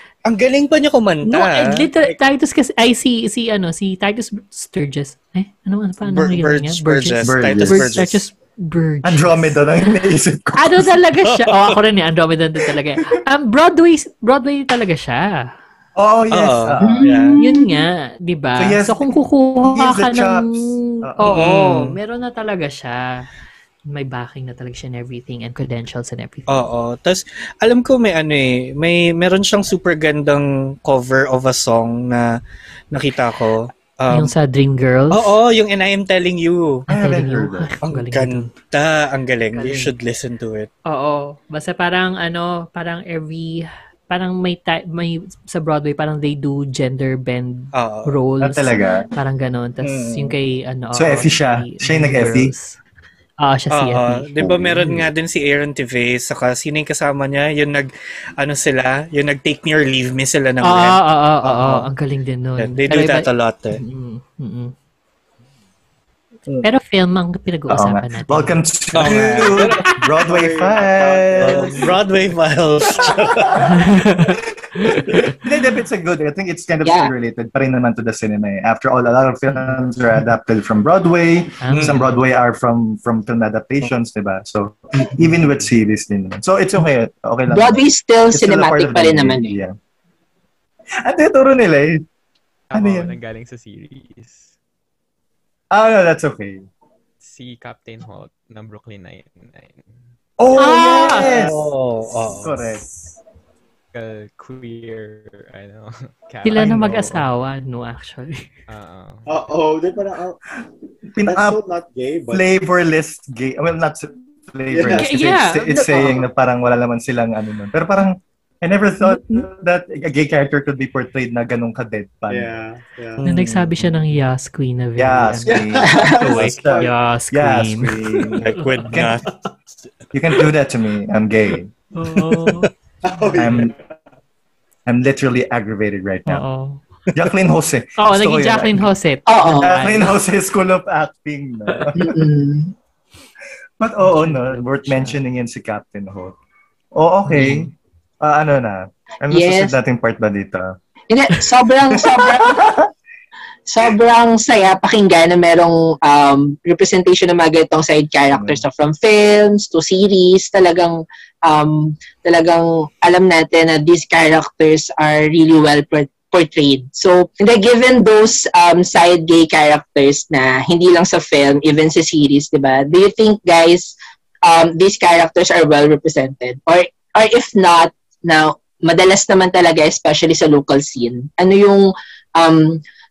Ang galing pa niya kumanta. ah. No, Ah. I, literal, Titus kasi, ay, si, si, ano, si Titus Sturges. Eh, ano, ano, paano Bur- yung Burge, niya? Burgess. Burgess. Titus Burge, Burgess. Titus Burgess. Andromeda lang yung naisip ko. Ano talaga siya? Oh, ako rin eh. Andromeda din talaga. Um, Broadway, Broadway talaga siya. Oh, yes. Oo. ah. Yeah. Yun nga, di ba? So, So, yes, kung kukuha gives the ka ng... chops. Uh-huh. Hmm. Oo, Oo. Mm. meron na talaga siya. May backing na talaga siya and everything and credentials and everything. Oo. Tapos, alam ko may ano eh, may, meron siyang super gandang cover of a song na nakita ko. Um, yung sa Dream Girls. Oo, yung And I Am Telling You. I Ang haven't galing heard yun. that. Ang Ang galing nito. ganda. Ang galing. You Galing. should listen to it. Oo. Basta parang ano, parang every parang may ti- may sa Broadway parang they do gender bend Oo. roles. Ah, talaga? Parang ganon. Tapos Mm. yung kay ano. So, oo, Effie siya. si Siya yung Dream nag-Effie? Girls. Oo, siya si Oo. Effie. Di ba meron nga din si Aaron Tveit, saka sino yung kasama niya, yung nag, ano sila, yung nag-take me or leave me sila ng Oo, rent. oo, oo, Ah, oo. Oo. ah, Ang galing din nun. They do that a lot eh. Mm, mm, mm. Pero film ang Oo nga. pinag-uusapan natin. Welcome to Oo nga. Broadway 5. Um, Broadway Files. Hindi, hindi, it's a good. I think it's kind of Yeah. still related pa rin naman to the cinema. eh. After all, a lot of films are adapted from Broadway. Ah. Some Broadway are from from film adaptations, di ba? So, even with series din. naman. So, it's okay. Okay lang. Mm-hmm. Broadway still It's still a part cinematic of pa the rin naman eh. movie, Yeah. At tinuturo nila eh. Ano Tama yun? ko, nanggaling sa series. Ah, no, that's okay. Si Captain Holt ng Brooklyn Nine-Nine. Oh, Ah! yes! Oo, oo. Correct. Uh, queer, ano, Sila Ay, na no. mag-asawa, no, actually. Oo. Uh-oh, di parang, oh, that's Pinaka so not gay, but flavorless gay. Well, not so flavorless. Yeah. kasi Yeah. It's, it's saying na parang wala naman silang ano nun. Pero parang, I never thought Mm-hmm. that a gay character could be portrayed na ganun ka-deadpan. yeah, yeah. Nung nagsabi siya ng Yas Queen na very, Yeah, ano, scream. Awake. Yas Yeah, Queen. scream. Liquid na. You can do that to me. I'm gay. Oo. Oh, yeah. I'm I'm literally aggravated right now. Oo. Jacqueline Jose. Gusto ko Oo, Oh, naging yun. Jacqueline Hoset. Oo. Jacqueline Jose School of Acting. No? Mm-mm. But oo, no, worth mentioning yun si Captain Hook. Oh, Mm. okay. Ah, ano na? Ano Yes. susunod nating part ba dito? Hindi, sobrang, sobrang, sobrang saya pakinggan na merong um, representation ng mga ganitong side characters na from films to series. Talagang, um, talagang alam natin na these characters are really well por- portrayed. So, hindi, given those um, side gay characters na hindi lang sa film, even sa series, di ba? Do you think, guys, um, these characters are well represented? Or, or if not, now, madalas naman talaga, especially sa local scene, ano yung um,